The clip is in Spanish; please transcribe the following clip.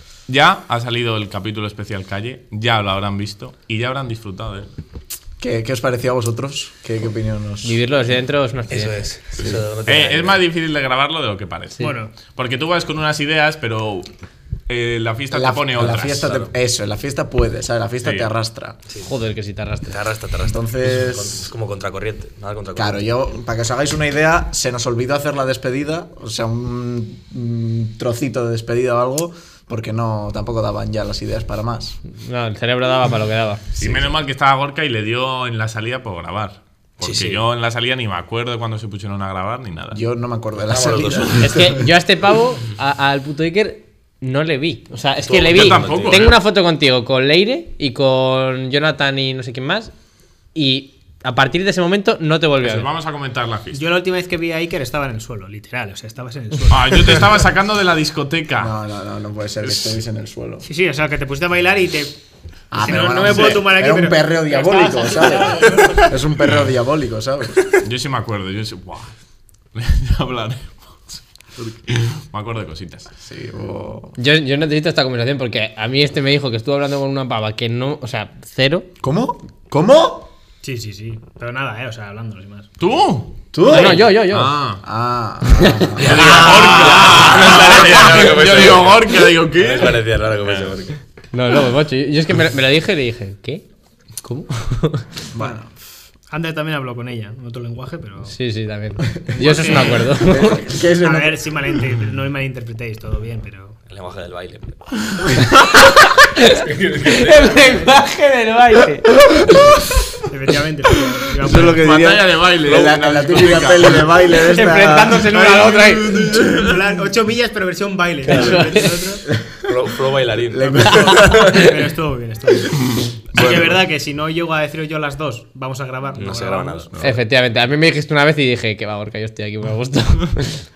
Ya ha salido el capítulo especial calle, ya lo habrán visto y ya habrán disfrutado ¿eh? de él. ¿Qué, qué os pareció a vosotros? ¿Qué, qué opinión os.? Vivirlo desde dentro es una Eso actividad. es. Eso no tiene Eh, nada es que más difícil de grabarlo de lo que parece. Bueno. Porque tú vas con unas ideas, pero eh, la fiesta La, te pone la otras. fiesta te- Claro. eso, la fiesta puede, ¿sabes? La fiesta Sí. te arrastra. Joder, que si te ver. arrastras. Te arrastra, te arrastra. Entonces- Es como contracorriente. Nada Claro, contracorriente. yo, para que os hagáis una idea, se nos olvidó hacer la despedida, o sea, un, un trocito de despedida o algo, porque no, tampoco daban ya las ideas para más. No, el cerebro daba para lo que daba. Y menos mal que estaba Gorka y le dio en la salida por grabar. Porque Sí, sí. yo en la salida ni me acuerdo cuando se pusieron a grabar ni nada. Yo no me acuerdo de la Estábamos los salida. dos. Es que yo a este pavo, a- al puto Iker, no le vi. O sea, es que Tú, le yo vi. tampoco, Tengo eh. una foto contigo, con Leire y con Jonathan y no sé quién más. Y a partir de ese momento no te volví a Entonces, ver. vamos a comentar la fiesta. Yo la última vez que vi a Iker estaba en el suelo, literal. O sea, estabas en el suelo. Ah, yo te estaba sacando de la discoteca. No, no, no, no puede ser que estuviese en el suelo. Sí, sí, o sea, que te pusiste a bailar y te. Ah, Si pero no, bueno, no me sí. puedo tumbar aquí. Era un pero- perreo diabólico, ¿sabes? es un perreo diabólico, ¿sabes? Yo sí me acuerdo. Yo sí. Buah. ya hablaremos. Porque me acuerdo de cositas. Sí, oh. o- Yo, yo necesito esta conversación porque a mí este me dijo que estuvo hablando con una pava que no, o sea, cero. ¿Cómo? ¿Cómo? Sí, sí, sí. Pero nada, eh, o sea, hablándonos y más. ¿Tú? ¿Tú? No, no, yo, yo, yo. Ah. Ah, ah. Yo digo Gorka. Yo digo Gorka. Digo, No es ¿qué? parecida, claro que me porque. No, no, macho. Yo, yo es que me, me lo dije y le dije, ¿qué? ¿Cómo? bueno. Ander también habló con ella, en otro lenguaje, pero. sí, sí, también. Yo eso es un acuerdo. ¿Qué es A el- ver si malinter- no me malinterpretéis todo bien, pero. El lenguaje del baile. el lenguaje del baile. Efectivamente. pero- Eso es lo que Batalla diría- de baile, En la, una en la discoteca. típica peli de baile de esta. Enfrentándose en una a la otra. y- En plan, Ocho millas, pero versión baile. Pero Pro, pro bailarín. estuvo bien, estuvo bien. Sí que es verdad que si no llego a deciros yo las dos, vamos a grabar. No se graba nada. grabamos. Efectivamente, a mí me dijiste una vez y dije que va, Gorka, yo estoy aquí por gusto.